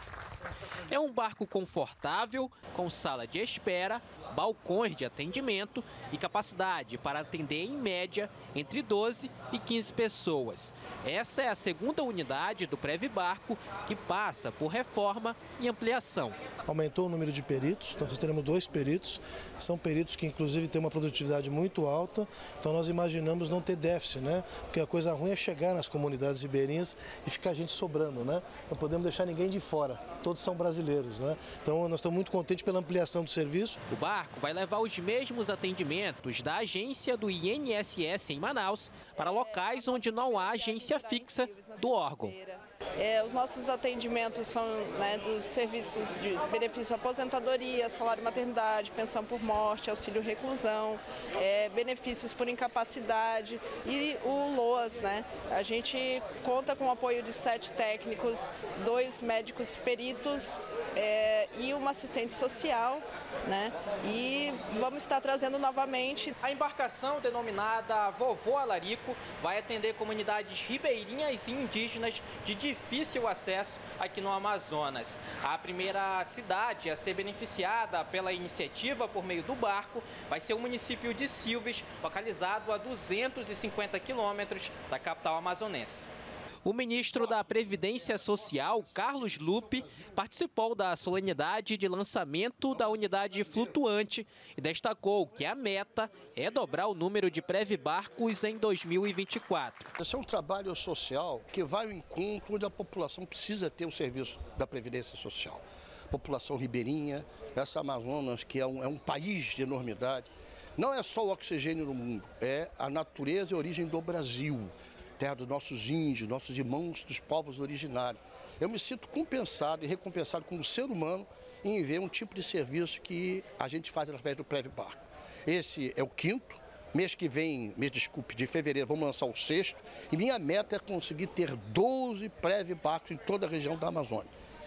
É um barco confortável, com sala de espera, balcões de atendimento e capacidade para atender em média entre 12 e 15 pessoas. Essa é a segunda unidade do Preve Barco que passa por reforma e ampliação. Aumentou o número de peritos, então nós teremos dois peritos, são peritos que inclusive têm uma produtividade muito alta, então nós imaginamos não ter déficit, né? Porque a coisa ruim é chegar nas comunidades ribeirinhas e ficar gente sobrando, né? Não podemos deixar ninguém de fora, todos são brasileiros, né? Então nós estamos muito contentes pela ampliação do serviço. O barco vai levar os mesmos atendimentos da agência do INSS em Manaus para locais onde não há agência fixa do órgão. É, os nossos atendimentos são né, dos serviços de benefício aposentadoria, salário maternidade, pensão por morte, auxílio reclusão, é, benefícios por incapacidade e o LOAS. Né? A gente conta com o apoio de sete técnicos, dois médicos peritos é, e uma assistente social. Né? E vamos estar trazendo novamente. A embarcação denominada Vovô Alarico vai atender comunidades ribeirinhas e indígenas de difícil acesso aqui no Amazonas. A primeira cidade a ser beneficiada pela iniciativa por meio do barco vai ser o município de Silves, localizado a 250 quilômetros da capital amazonense. O ministro da Previdência Social, Carlos Lupe, participou da solenidade de lançamento da unidade flutuante e destacou que a meta é dobrar o número de Previbarcos em 2024. Esse é um trabalho social que vai ao encontro onde a população precisa ter o serviço da Previdência Social. População ribeirinha, essa Amazonas, que é um, é um país de enormidade, não é só o oxigênio no mundo, é a natureza e a origem do Brasil terra dos nossos índios, nossos irmãos dos povos originários. Eu me sinto compensado e recompensado como ser humano em ver um tipo de serviço que a gente faz através do Preve Barco. Esse é o quinto, mês que vem, mês desculpe, de fevereiro, vamos lançar o sexto, e minha meta é conseguir ter 12 Preve Barcos em toda a região da Amazônia.